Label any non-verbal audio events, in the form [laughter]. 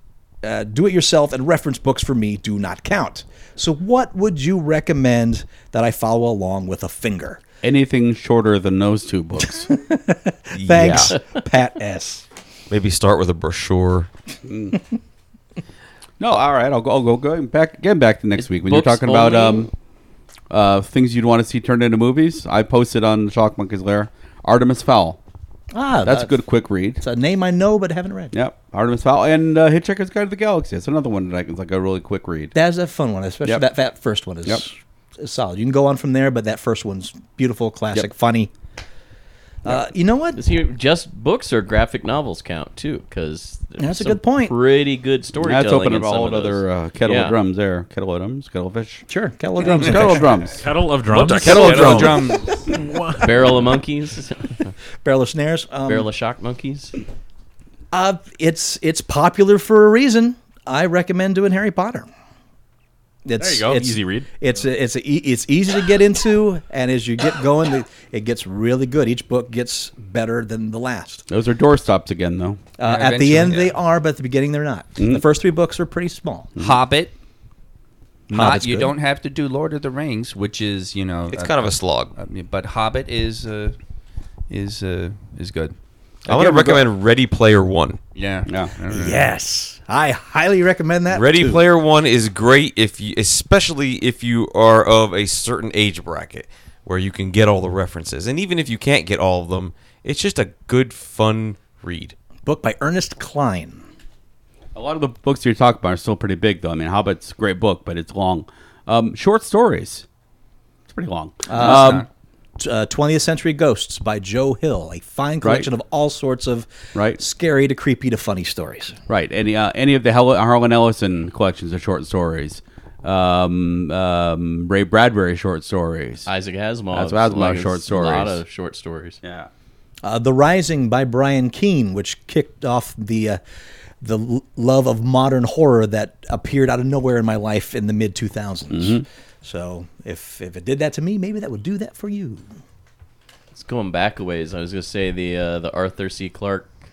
uh, do it yourself and reference books for me do not count. So, what would you recommend that I follow along with a finger? Anything shorter than those two books. Thanks, Pat S. Maybe start with a brochure. no, all right, I'll go. I'll go. Going back again. Back to next Is week when you're books talking about only- um, uh, things you'd want to see turned into movies. I posted on Shock Monkey's Lair, Artemis Fowl. Ah, That's a good quick read. It's a name I know but haven't read. Yep, Artemis Fowl and uh, Hitchhiker's Guide to the Galaxy. That's another one that I can like a really quick read. That's a fun one, especially Yep. that, that first one is, Yep. is solid. You can go on from there, but that first one's beautiful, classic, Yep. funny. Uh, you know what? Does he just books or graphic novels count too? Because That's a good point. Pretty good storytelling. That's open in up a some whole of those. other uh, kettle Yeah. of drums there. Kettle of drums, kettle of fish. [laughs] Sure, kettle of drums. Kettle of drums. Kettle of drums. kettle of Kettle drums? [laughs] barrel of monkeys, [laughs] barrel of snares. Um, barrel of shock monkeys. uh, it's it's popular for a reason. I recommend doing Harry Potter. It's, There you go. It's, Easy read. It's a, it's a, e- it's easy to get into, and as you get going, the- it gets really good. Each book gets better than the last. Those are doorstops again, though. Uh, Yeah, at the eventually, end, they yeah. are, but at the beginning, they're not. The first three books are pretty small. Hobbit. Mm-hmm. Not, Hobbit's you good. don't have to do Lord of the Rings, which is you know It's kind of a slog. I mean, but Hobbit is uh, is uh, is good. I want to recommend Ready Player One. Yeah, Yeah. Yes, I highly recommend that. Ready too. Player One is great if you, especially if you are of a certain age bracket where you can get all the references, and even if you can't get all of them, it's just a good fun read. book by Ernest Klein. A lot of the books you're talking about are still pretty big, though. I mean, Hobbit's a great book, but it's long. Um, short stories. It's pretty long. um, uh, 20th Century Ghosts by Joe Hill, a fine collection of all sorts of Right. scary to creepy to funny stories. right. Any uh, any of the Hel- Harlan Ellison collections of short stories. Um, um, Ray Bradbury short stories. Isaac Asimov. That's what Asimov like, short it's A lot stories. of short stories. yeah. Uh, the Rising by Brian Keene, which kicked off the uh, the l- love of modern horror that appeared out of nowhere in my life in the mid 2000s. So if if it did that to me, maybe that would do that for you. It's going back a ways. I was gonna say the uh, the Arthur C. Clarke.